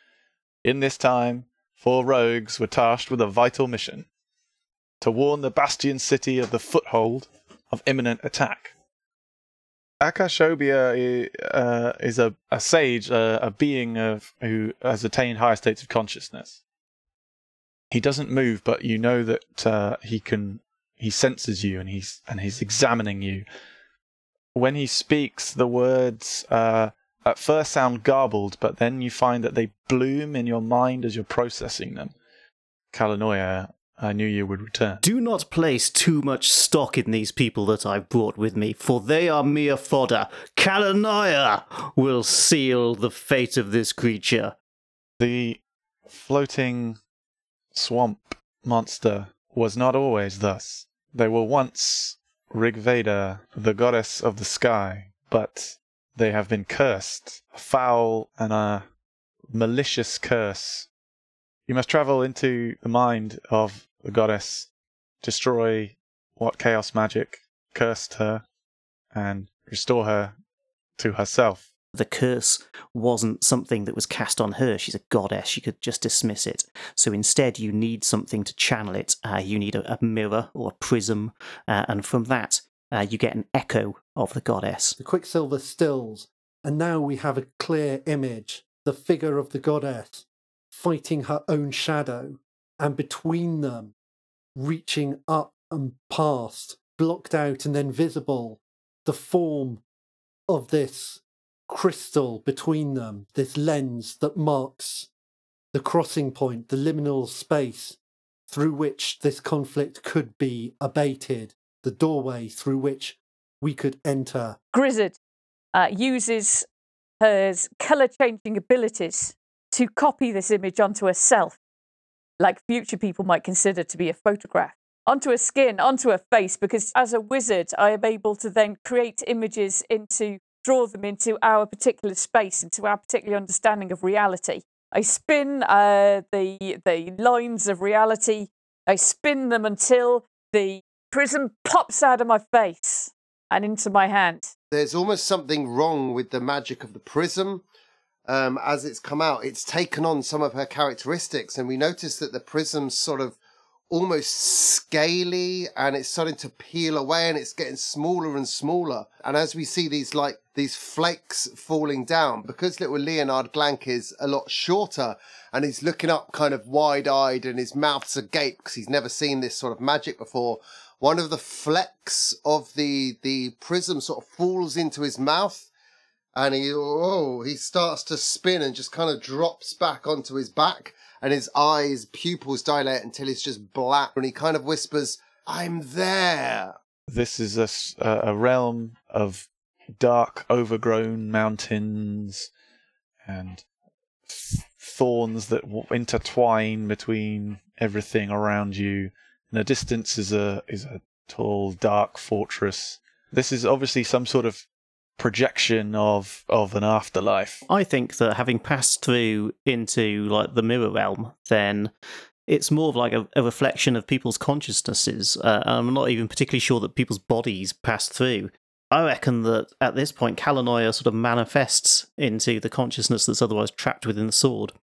In this time, four rogues were tasked with a vital mission to warn the Bastion city of the foothold of imminent attack. Akashobia uh, is a, a sage, uh, a being of who has attained higher states of consciousness. He doesn't move, but you know that uh, he can. He senses you, and he's and he's examining you. When he speaks, the words uh, at first sound garbled, but then you find that they bloom in your mind as you're processing them. Kalanoia I knew you would return. Do not place too much stock in these people that I've brought with me, for they are mere fodder. Kalanoia will seal the fate of this creature. The floating swamp monster was not always thus. They were once Rigveda, the goddess of the sky, but they have been cursed. A foul and a malicious curse you must travel into the mind of the goddess, destroy what chaos magic cursed her, and restore her to herself. The curse wasn't something that was cast on her. She's a goddess. She could just dismiss it. So instead, you need something to channel it. Uh, you need a, a, mirror or a prism. Uh, and from that, uh, you get an echo of the goddess. The Quicksilver stills, and now we have a clear image the figure of the goddess fighting her own shadow, and between them, reaching up and past, blocked out and then visible, the form of this crystal between them, this lens that marks the crossing point, the liminal space through which this conflict could be abated, the doorway through which we could enter. Grizzard uh, uses her colour changing abilities to copy this image onto herself, like future people might consider to be a photograph, onto a skin, onto a face, because as a wizard, I am able to then create images into, draw them into our particular space, into our particular understanding of reality. I spin uh, the the lines of reality. I spin them until the prism pops out of my face and into my hand. There's almost something wrong with the magic of the prism um, as it's come out, it's taken on some of her characteristics, and we notice that the prism's sort of almost scaly and it's starting to peel away and it's getting smaller and smaller. And as we see these like these flakes falling down, because little Leonard Glank is a lot shorter and he's looking up kind of wide eyed and his mouth's agape because he's never seen this sort of magic before. One of the flecks of the the prism sort of falls into his mouth and he oh he starts to spin and just kind of drops back onto his back and his eyes pupils dilate until it's just black and he kind of whispers i'm there this is a, a realm of dark overgrown mountains and thorns that intertwine between everything around you in the distance is a is a tall dark fortress this is obviously some sort of projection of of an afterlife. I think that having passed through into like the mirror realm, then it's more of like a, a reflection of people's consciousnesses. Uh, I'm not even particularly sure that people's bodies pass through. I reckon that at this point, Kalanoia sort of manifests into the consciousness that's otherwise trapped within the sword.